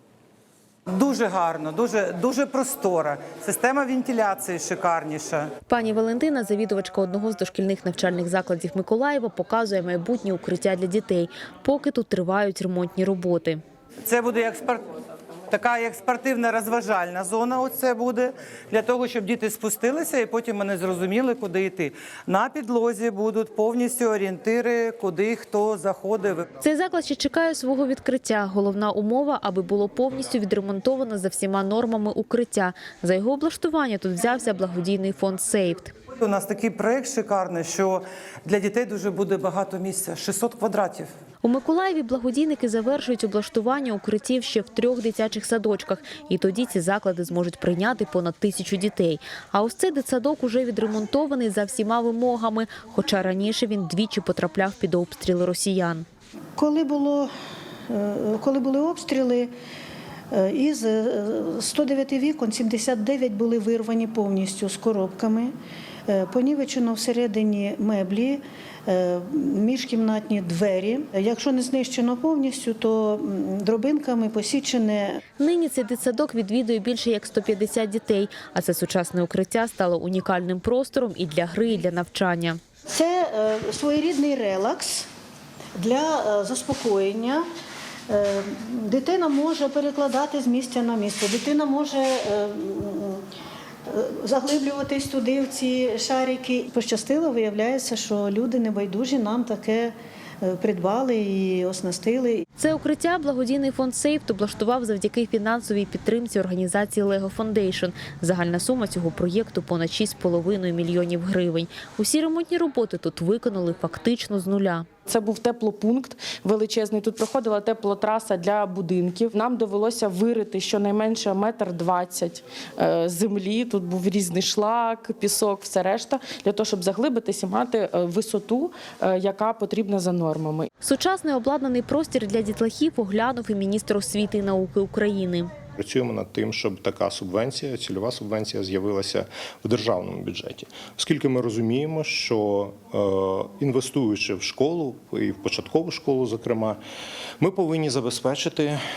Дуже гарно, дуже дуже простора. Система вентиляції шикарніша. Пані Валентина, завідувачка одного з дошкільних навчальних закладів Миколаєва, показує майбутнє укриття для дітей, поки тут тривають ремонтні роботи. Це буде як спорт. Така як спортивна розважальна зона. Оце буде для того, щоб діти спустилися і потім вони зрозуміли, куди йти. На підлозі будуть повністю орієнтири, куди хто заходить. Цей заклад ще чекає свого відкриття. Головна умова, аби було повністю відремонтовано за всіма нормами укриття. За його облаштування тут взявся благодійний фонд «Сейфт». У нас такий проект шикарний, що для дітей дуже буде багато місця 600 квадратів. У Миколаєві благодійники завершують облаштування укриттів ще в трьох дитячих садочках. І тоді ці заклади зможуть прийняти понад тисячу дітей. А ось цей дитсадок уже відремонтований за всіма вимогами, хоча раніше він двічі потрапляв під обстріли росіян. Коли, було, е, коли були обстріли, е, із е, 109 вікон 79 були вирвані повністю з коробками. Е, Понівечено всередині меблі, е, міжкімнатні двері. Якщо не знищено повністю, то дробинками посічене Нині цей дитсадок відвідує більше як 150 дітей, а це сучасне укриття стало унікальним простором і для гри, і для навчання. Це е, своєрідний релакс для заспокоєння. Дитина може перекладати з місця на місце. Дитина може заглиблюватись туди, в ці шарики. Пощастило, виявляється, що люди небайдужі нам таке е, придбали і оснастили. Це укриття благодійний фонд «Сейфт» облаштував завдяки фінансовій підтримці організації Лего Foundation. Загальна сума цього проєкту понад 6,5 мільйонів гривень. Усі ремонтні роботи тут виконали фактично з нуля. Це був теплопункт величезний. Тут проходила теплотраса для будинків. Нам довелося вирити щонайменше метр двадцять е, землі. Тут був різний шлак, пісок, все решта, для того, щоб заглибитись і мати е, висоту, е, яка потрібна за нормами. Сучасний обладнаний простір для дітлахів оглянув і міністр освіти і науки України. Працюємо над тим, щоб така субвенція, цільова субвенція з'явилася в державному бюджеті, оскільки ми розуміємо, що е, інвестуючи в школу і в початкову школу, зокрема, ми повинні забезпечити